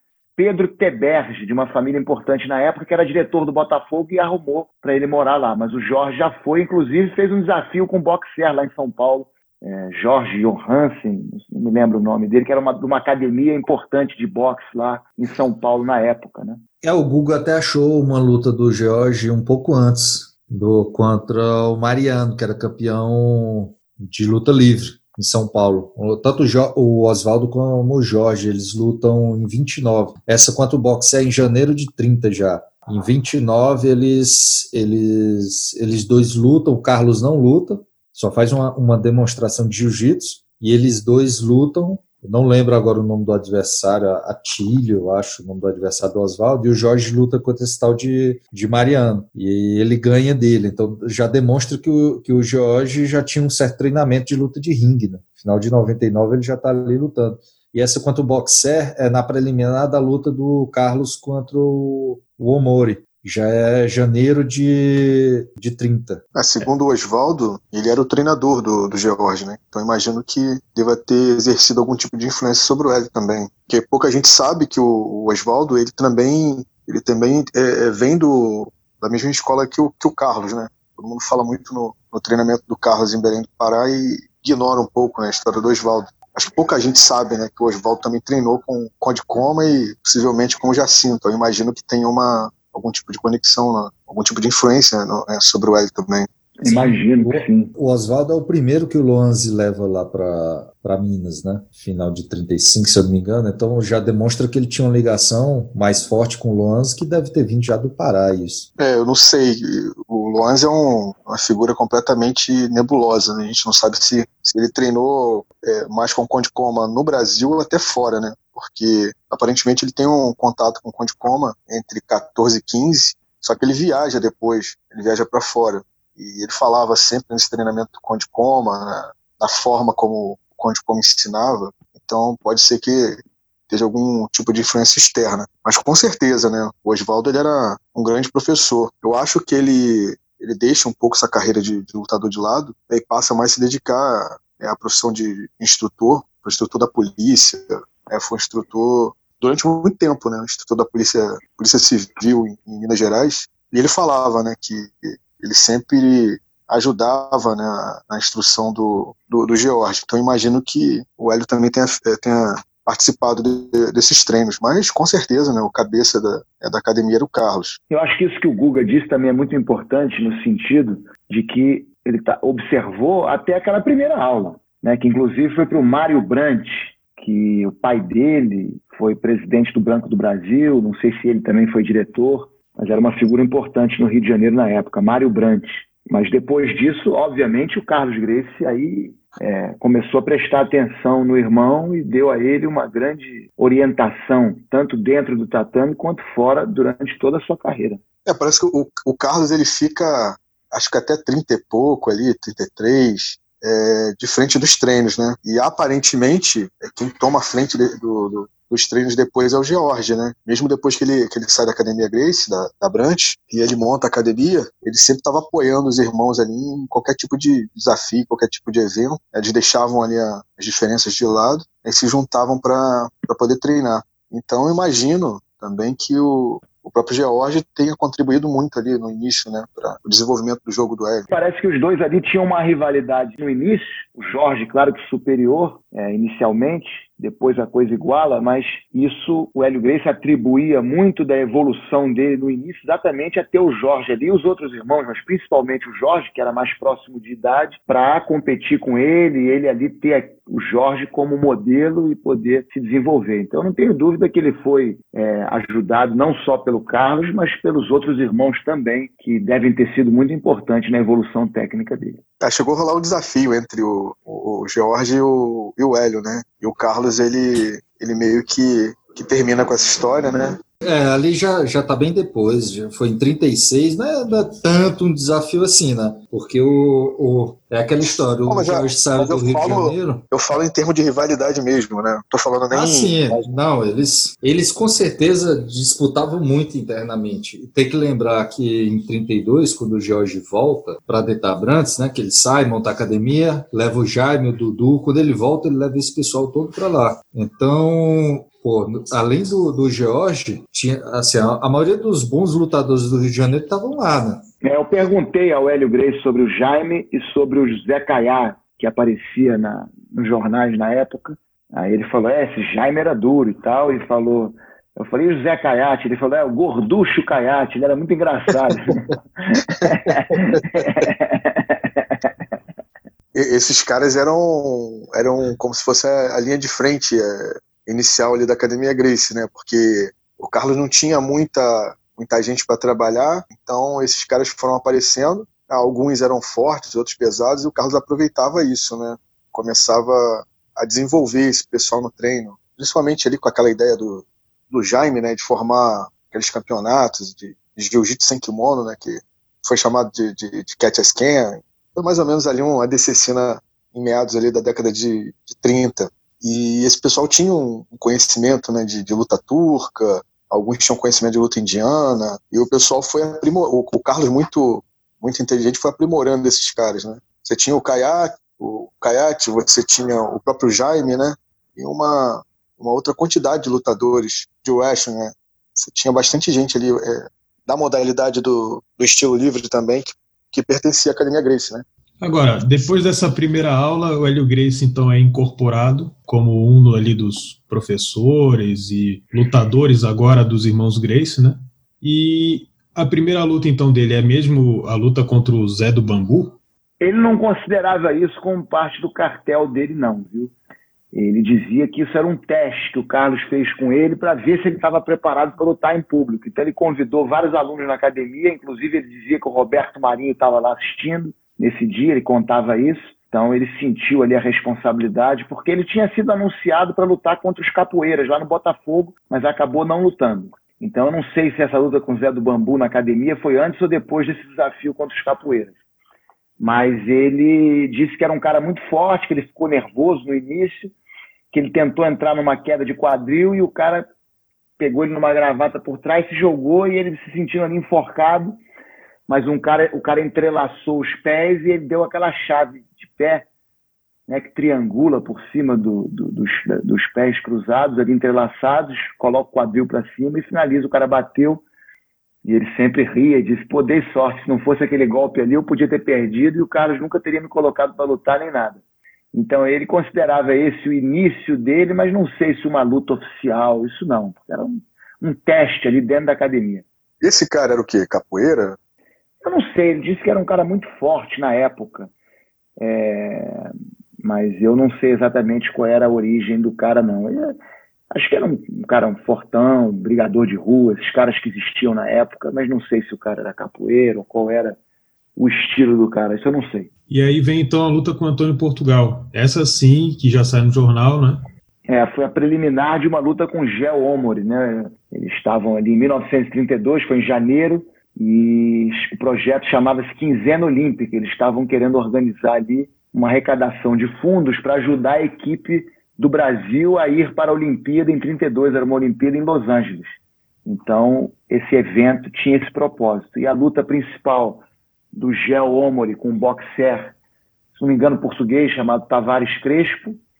Pedro Teberge, de uma família importante na época, que era diretor do Botafogo e arrumou para ele morar lá. Mas o Jorge já foi, inclusive, fez um desafio com o boxer lá em São Paulo. É, Jorge Johansen, não me lembro o nome dele, que era uma, de uma academia importante de boxe lá em São Paulo na época, né? É, o Google até achou uma luta do Jorge um pouco antes, do contra o Mariano, que era campeão de luta livre em São Paulo. Tanto o Oswaldo como o Jorge, eles lutam em 29. Essa contra o boxe é em janeiro de 30 já. Em 29 eles eles eles dois lutam, o Carlos não luta, só faz uma, uma demonstração de jiu-jitsu e eles dois lutam não lembro agora o nome do adversário, Atílio, eu acho, o nome do adversário do Oswaldo, e o Jorge luta contra esse tal de, de Mariano. E ele ganha dele. Então já demonstra que o, que o Jorge já tinha um certo treinamento de luta de ringue. Né? Final de 99 ele já está ali lutando. E essa contra o Boxer é na preliminar da luta do Carlos contra o, o Omori. Já é janeiro de, de 30. É, segundo o Oswaldo, ele era o treinador do, do George, né? Então imagino que deva ter exercido algum tipo de influência sobre o Hélio também. Porque pouca gente sabe que o, o Oswaldo, ele também, ele também é, é, vem do, da mesma escola que o, que o Carlos, né? Todo mundo fala muito no, no treinamento do Carlos em Belém do Pará e ignora um pouco né, a história do Oswaldo. Acho que pouca gente sabe né, que o Oswaldo também treinou com o Conde Coma e possivelmente com o Jacinto. Eu imagino que tem uma, algum tipo de conexão, né, algum tipo de influência né, sobre o Hélio também. Imagino que sim. O Oswaldo é o primeiro que o Luanzi leva lá para Minas, né? Final de 35, se eu não me engano. Então já demonstra que ele tinha uma ligação mais forte com o Luanzi, que deve ter vindo já do Pará, isso. É, eu não sei. O Luanzi é um, uma figura completamente nebulosa, né? A gente não sabe se, se ele treinou é, mais com o Conde Coma no Brasil ou até fora, né? Porque aparentemente ele tem um contato com o Conde Coma entre 14 e 15, só que ele viaja depois, ele viaja para fora. E ele falava sempre nesse treinamento do Conde Coma, na, forma como o Conde Coma ensinava. Então pode ser que esteja algum tipo de influência externa. Mas com certeza, né? O Oswaldo ele era um grande professor. Eu acho que ele ele deixa um pouco essa carreira de, de lutador de lado e passa mais a se dedicar né, à profissão de instrutor, instrutor da polícia, né, foi instrutor durante muito tempo, né, instrutor da polícia, polícia civil em, em Minas Gerais. E ele falava, né, que ele sempre ajudava né, na instrução do, do, do George. Então imagino que o Hélio também tenha, eh, tenha participado de, desses treinos, mas com certeza né, o cabeça da, é, da academia era o Carlos. Eu acho que isso que o Guga disse também é muito importante no sentido de que ele tá, observou até aquela primeira aula, né, que inclusive foi para o Mário Brandt, que o pai dele foi presidente do Banco do Brasil, não sei se ele também foi diretor, mas era uma figura importante no Rio de Janeiro na época, Mário Brandt. Mas depois disso, obviamente, o Carlos Grace aí é, começou a prestar atenção no irmão e deu a ele uma grande orientação, tanto dentro do tatame quanto fora, durante toda a sua carreira. É, parece que o, o Carlos ele fica, acho que até 30 e pouco ali, 33, é, de frente dos treinos, né? E aparentemente, é quem toma a frente de, do, do, dos treinos depois é o George, né? Mesmo depois que ele, que ele sai da Academia Grace, da, da e ele monta a academia, ele sempre estava apoiando os irmãos ali em qualquer tipo de desafio, qualquer tipo de evento. Eles deixavam ali a, as diferenças de lado e se juntavam para poder treinar. Então eu imagino também que o, o próprio George tenha contribuído muito ali no início, né, para o desenvolvimento do jogo do Hélio. Parece que os dois ali tinham uma rivalidade no início, o Jorge, claro que superior é, inicialmente, depois a coisa iguala, mas isso o Hélio Grace atribuía muito da evolução dele no início exatamente a ter o Jorge ali e os outros irmãos, mas principalmente o Jorge, que era mais próximo de idade, para competir com ele e ele ali ter o Jorge como modelo e poder se desenvolver. Então não tenho dúvida que ele foi é, ajudado não só pelo Carlos, mas pelos outros irmãos também, que devem ter sido muito importantes na evolução técnica dele. É, chegou a rolar um desafio entre o, o, o Jorge e o, e o Hélio, né? E o Carlos, ele, ele meio que, que termina com essa história, né? É, ali já, já tá bem depois, já foi em 36, não é, não é tanto um desafio assim, né? Porque o, o é aquela história, o Jorge sai do Rio falo, de Janeiro. Eu falo em termos de rivalidade mesmo, né? Tô falando nem. Ah, sim, não, eles, eles com certeza disputavam muito internamente. Tem que lembrar que em 32, quando o Jorge volta para Detabrantes, né? Que ele sai, monta a academia, leva o Jaime, o Dudu, quando ele volta, ele leva esse pessoal todo para lá. Então, pô, além do, do George, tinha, assim, a, a, maioria dos bons lutadores do Rio de Janeiro estavam lá, né? É, eu perguntei ao Hélio Grace sobre o Jaime e sobre o José Caiá, que aparecia na, nos jornais na época. Aí ele falou, é, esse Jaime era duro e tal, e falou... Eu falei, o Zé Caiate? Ele falou, é, o gorducho Caiate, ele era muito engraçado. Esses caras eram, eram como se fosse a linha de frente, é, inicial ali da Academia Grace, né? Porque o Carlos não tinha muita muita gente para trabalhar, então esses caras foram aparecendo. Alguns eram fortes, outros pesados, e o Carlos aproveitava isso, né? Começava a desenvolver esse pessoal no treino, principalmente ali com aquela ideia do, do Jaime, né? De formar aqueles campeonatos de, de jiu-jitsu sem kimono, né? Que foi chamado de, de, de Cat Scan. Foi mais ou menos ali um ADCC na, em meados ali da década de, de 30. E esse pessoal tinha um conhecimento né, de, de luta turca, alguns tinham conhecimento de luta indiana, e o pessoal foi aprimorando, o Carlos muito, muito inteligente foi aprimorando esses caras, né? Você tinha o Kayat, o Kayat, você tinha o próprio Jaime, né? E uma, uma outra quantidade de lutadores de wrestling, né? Você tinha bastante gente ali é, da modalidade do, do estilo livre também, que, que pertencia à Academia Grace, né? Agora, depois dessa primeira aula, o Hélio Grace então é incorporado como um ali dos professores e lutadores agora dos irmãos Grace, né? E a primeira luta então dele é mesmo a luta contra o Zé do Bambu? Ele não considerava isso como parte do cartel dele não, viu? Ele dizia que isso era um teste que o Carlos fez com ele para ver se ele estava preparado para lutar em público. Então ele convidou vários alunos na academia, inclusive ele dizia que o Roberto Marinho estava lá assistindo nesse dia, ele contava isso. Então ele sentiu ali a responsabilidade, porque ele tinha sido anunciado para lutar contra os capoeiras lá no Botafogo, mas acabou não lutando. Então eu não sei se essa luta com o Zé do Bambu na academia foi antes ou depois desse desafio contra os capoeiras. Mas ele disse que era um cara muito forte, que ele ficou nervoso no início, que ele tentou entrar numa queda de quadril e o cara pegou ele numa gravata por trás, se jogou e ele se sentiu ali enforcado mas um cara, o cara entrelaçou os pés e ele deu aquela chave de pé, né, que triangula por cima do, do, dos, dos pés cruzados, ali entrelaçados, coloca o quadril para cima e finaliza. O cara bateu e ele sempre ria e disse: pô, dei sorte, se não fosse aquele golpe ali, eu podia ter perdido e o Carlos nunca teria me colocado para lutar nem nada. Então ele considerava esse o início dele, mas não sei se uma luta oficial, isso não. Era um, um teste ali dentro da academia. Esse cara era o quê? Capoeira? Eu não sei, ele disse que era um cara muito forte na época. É, mas eu não sei exatamente qual era a origem do cara, não. Ele, acho que era um, um, cara um fortão, um brigador de rua, esses caras que existiam na época, mas não sei se o cara era capoeira ou qual era o estilo do cara, isso eu não sei. E aí vem então a luta com o Antônio Portugal. Essa sim, que já sai no jornal, né? É, foi a preliminar de uma luta com Gel Omori, né? Eles estavam ali em 1932, foi em janeiro, e o projeto chamava-se Quinzena Olímpica. Eles estavam querendo organizar ali uma arrecadação de fundos para ajudar a equipe do Brasil a ir para a Olimpíada em 32, era uma Olimpíada em Los Angeles. Então, esse evento tinha esse propósito. E a luta principal do Gel Omori com um boxer, se não me engano, português, chamado Tavares Crespo,